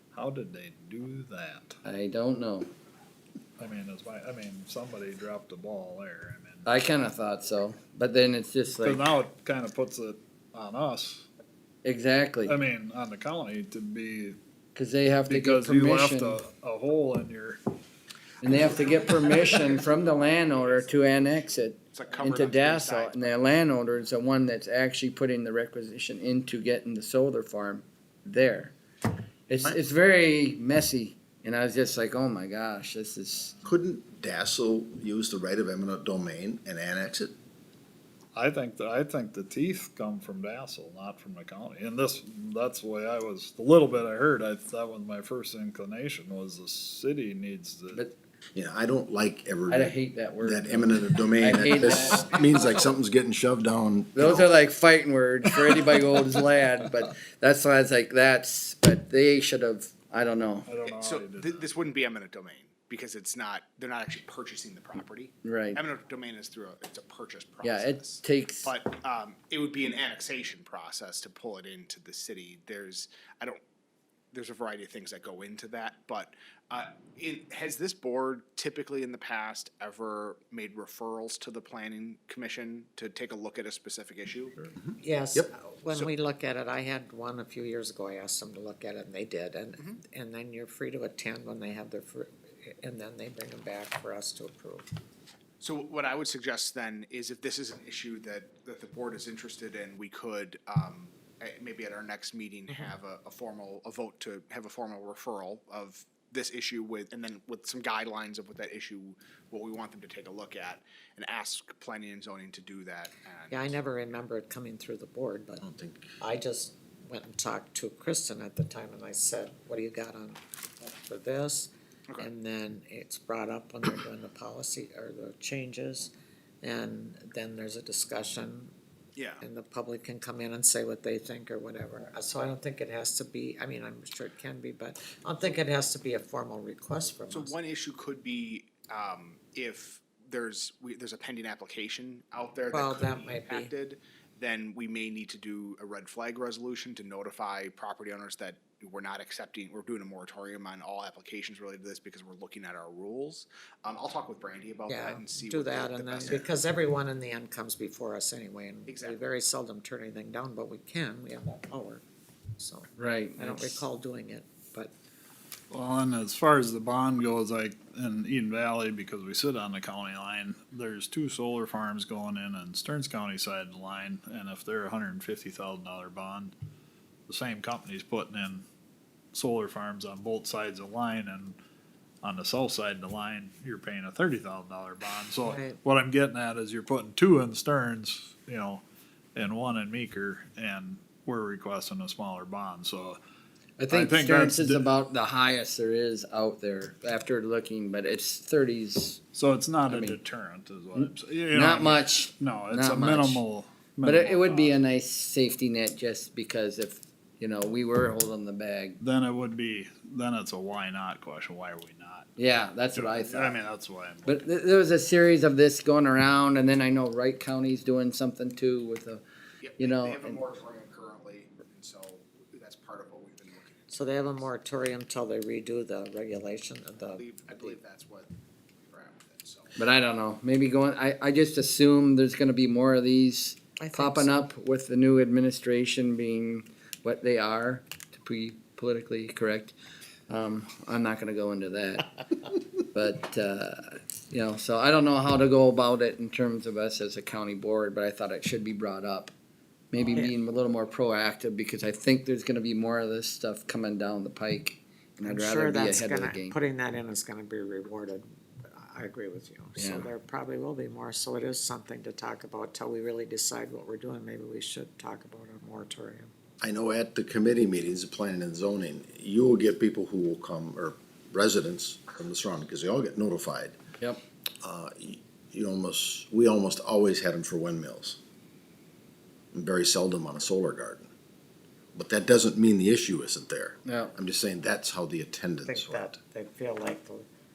How did they do that? I don't know. I mean, it's my, I mean, somebody dropped the ball there, I mean. I kinda thought so, but then it's just Cause like, now it kinda puts it on us, exactly, I mean, on the county to be, cause they have to get because you left a, permission. a hole in your, And they have to get permission from the landowner to annex it It's like covered into on three sides. Dassel. And the landowner is the one that's actually putting the requisition into getting the solar farm there. It's, it's very messy, and I was just like, oh my gosh, this is, Couldn't Dassel use the right of eminent domain and annex it? I think, that I think the teeth come from Dassel, not from the county, and this, that's the way I was, the little bit I heard, I, that was my first inclination, was the city needs to. But- You know, I don't like ever I hate that word. that eminent domain. I hate This means like something's getting shoved down. you Those know. are like fighting words for anybody old as lad, but that's why it's like that's. But they should have. I don't know. I don't know how So you did th- that. this wouldn't be eminent domain because it's not, they're not actually purchasing the property. Right. Eminent domain is through, a it's a purchase Yeah, it process. takes. But, um, it would be an annexation process to pull it into the city. There's, I don't, there's a variety of things that go into that, but, uh, it, has this board typically in the past ever made referrals to the planning commission to take a look at a specific issue? Yes, uh, Yep. when we look at it, I had one a few years ago, I asked them to look at it and they did, and, and then you're free to attend when they have their, fir- and then they bring them back for us to approve. So what I would suggest then is if this is an issue that, that the board is interested in, we could, um, eh, maybe at our next meeting, Mm-hmm. have a, a formal, a vote to have a formal referral of this issue with, and then with some guidelines of what that issue, what we want them to take a look at, and ask planning and zoning to do that. and- Yeah, I never remember it coming through the board, but I don't think- I just went and talked to Kristen at the time and I said, what do you got on for this? Okay. And then it's brought up when they're doing the policy or the changes, and then there's a discussion Yeah, and the public can come in and say what they think or whatever. Uh, So I don't think it has to be, I mean, I'm sure it can be, but I don't think it has to be a formal request from so us. one issue could be, um, if there's, we, there's a pending application out there Well, that that could be might be. impacted, then we may need to do a red flag resolution to notify property owners that we're not accepting, we're doing a moratorium on all applications related to this because we're looking at our rules. Um, I'll talk with Brandy about Yeah, that and see. do what the- that the and then, best- because everyone in the end comes before us anyway, and we Exactly. very seldom turn anything down, but we can, we have that power. So, Right. I don't it's- recall doing it, but Well, and as far as the bond goes, like in Eden Valley, because we sit on the county line, there's two solar farms going in on Stearns County side of the line, and if they're a hundred and fifty thousand dollar bond, the same company's putting in solar farms on both sides of the line, and on the south side of the line, you're paying a thirty thousand dollar bond, so Right. what I'm getting at is you're putting two in Stearns, you know, and one in Meeker, and we're requesting a smaller bond, so I think, think Stearns that's is the- about the highest there is out there after looking, but it's thirties, So it's not I a mean- deterrent, is what I'm saying. You know, not much. No, it's not a much. minimal. But it, minimal uh, it would be cost. a nice safety net just because if you know we were holding the bag. Then it would be. Then it's a why not question. Why are we not? Yeah, that's what I thought. I mean, that's why. I'm, But th- there was a series of this going around, and then I know Wright County's doing something too with the. Yep, you know, They have a and- moratorium currently, and so that's part of what we've been looking at. So they have a moratorium till they redo the regulation, I the, believe, I believe that's what we're at with it, so. But I don't know. Maybe going. I, I just assume there's going to be more of these I think popping so. up with the new administration being what they are, to be politically correct. Um, I'm not going to go into that. but, uh, you know, so I don't know how to go about it in terms of us as a county board, but I thought it should be brought up. Maybe Yeah. being a little more proactive because I think there's going to be more of this stuff coming down the pike. And I'm I'd rather sure be that's ahead of the gonna, game. putting that in is gonna be rewarded. I agree with you. Yeah. So there probably will be more, so it is something to talk about till we really decide what we're doing. Maybe we should talk about a moratorium. I know at the committee meetings, of planning and zoning, you will get people who will come, or residents from the surrounding, because they all get notified. Yep. Uh, you- You almost, we almost always had them for windmills. And very seldom on a solar garden. But that doesn't mean the issue isn't there. Yeah. I'm just saying that's how the I think attendance that went, they feel like the